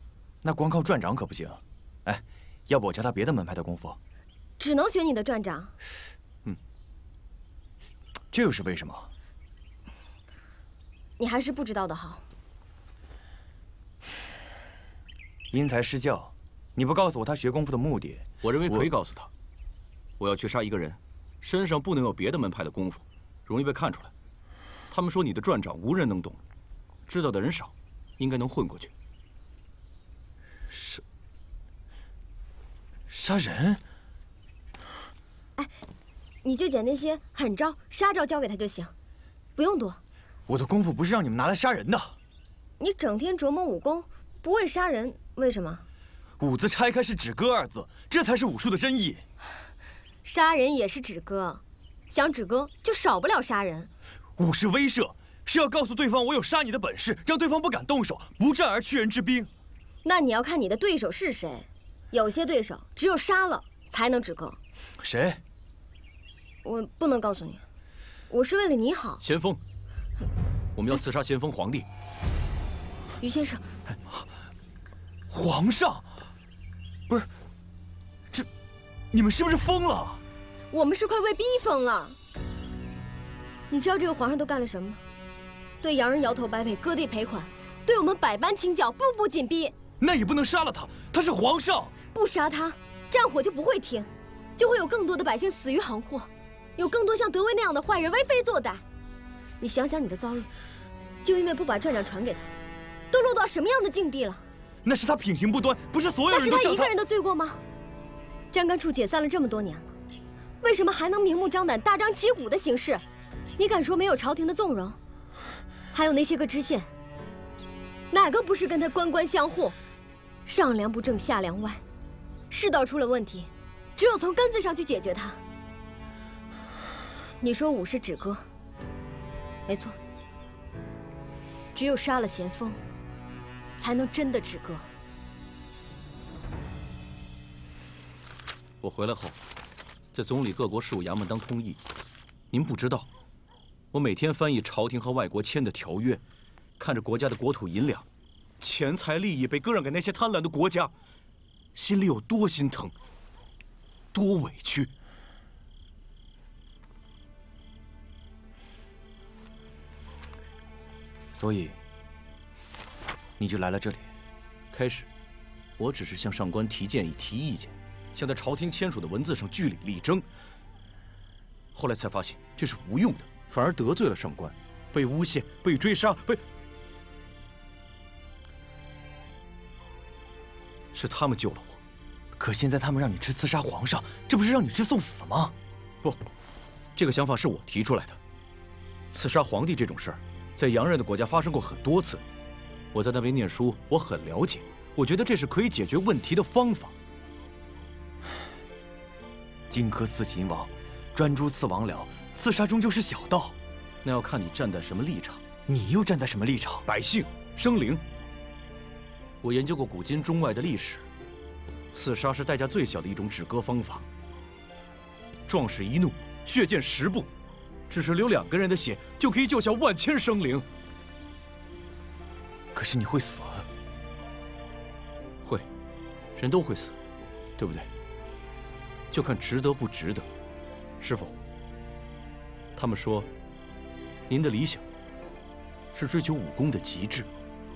那光靠转掌可不行。哎，要不我教他别的门派的功夫？只能学你的转掌。嗯，这又是为什么？你还是不知道的好。因材施教，你不告诉我他学功夫的目的，我认为可以告诉他。我要去杀一个人，身上不能有别的门派的功夫，容易被看出来。他们说你的转掌无人能懂，知道的人少，应该能混过去。杀杀人？哎，你就捡那些狠招、杀招交给他就行，不用多。我的功夫不是让你们拿来杀人的。你整天琢磨武功，不会杀人，为什么？五字拆开是止戈二字，这才是武术的真意。杀人也是止戈，想止戈就少不了杀人。武是威慑，是要告诉对方我有杀你的本事，让对方不敢动手，不战而屈人之兵。那你要看你的对手是谁，有些对手只有杀了才能止戈。谁？我不能告诉你，我是为了你好。咸丰，我们要刺杀咸丰皇帝。于先生，皇上，不是，这，你们是不是疯了？我们是快被逼疯了。你知道这个皇上都干了什么吗？对洋人摇头摆尾，割地赔款，对我们百般清剿，步步紧逼。那也不能杀了他，他是皇上。不杀他，战火就不会停，就会有更多的百姓死于行祸，有更多像德威那样的坏人为非作歹。你想想你的遭遇，就因为不把传长传给他。都落到什么样的境地了？那是他品行不端，不是所有人都那是他一个人的罪过吗？占干处解散了这么多年了，为什么还能明目张胆、大张旗鼓的行事？你敢说没有朝廷的纵容？还有那些个知县，哪个不是跟他官官相护？上梁不正下梁歪，世道出了问题，只有从根子上去解决它。你说武是止戈，没错，只有杀了咸丰。才能真的止戈。我回来后，在总理各国事务衙门当通译。您不知道，我每天翻译朝廷和外国签的条约，看着国家的国土银两、钱财利益被割让给那些贪婪的国家，心里有多心疼，多委屈。所以。你就来了这里。开始，我只是向上官提建议、提意见，想在朝廷签署的文字上据理力争。后来才发现这是无用的，反而得罪了上官，被诬陷、被追杀、被……是他们救了我。可现在他们让你去刺杀皇上，这不是让你去送死吗？不，这个想法是我提出来的。刺杀皇帝这种事儿，在洋人的国家发生过很多次。我在那边念书，我很了解。我觉得这是可以解决问题的方法。荆轲刺秦王，专诸刺王僚，刺杀终究是小道。那要看你站在什么立场。你又站在什么立场？百姓生灵。我研究过古今中外的历史，刺杀是代价最小的一种止戈方法。壮士一怒，血溅十步，只是流两个人的血，就可以救下万千生灵。可是你会死，会，人都会死，对不对？就看值得不值得。师傅，他们说，您的理想是追求武功的极致，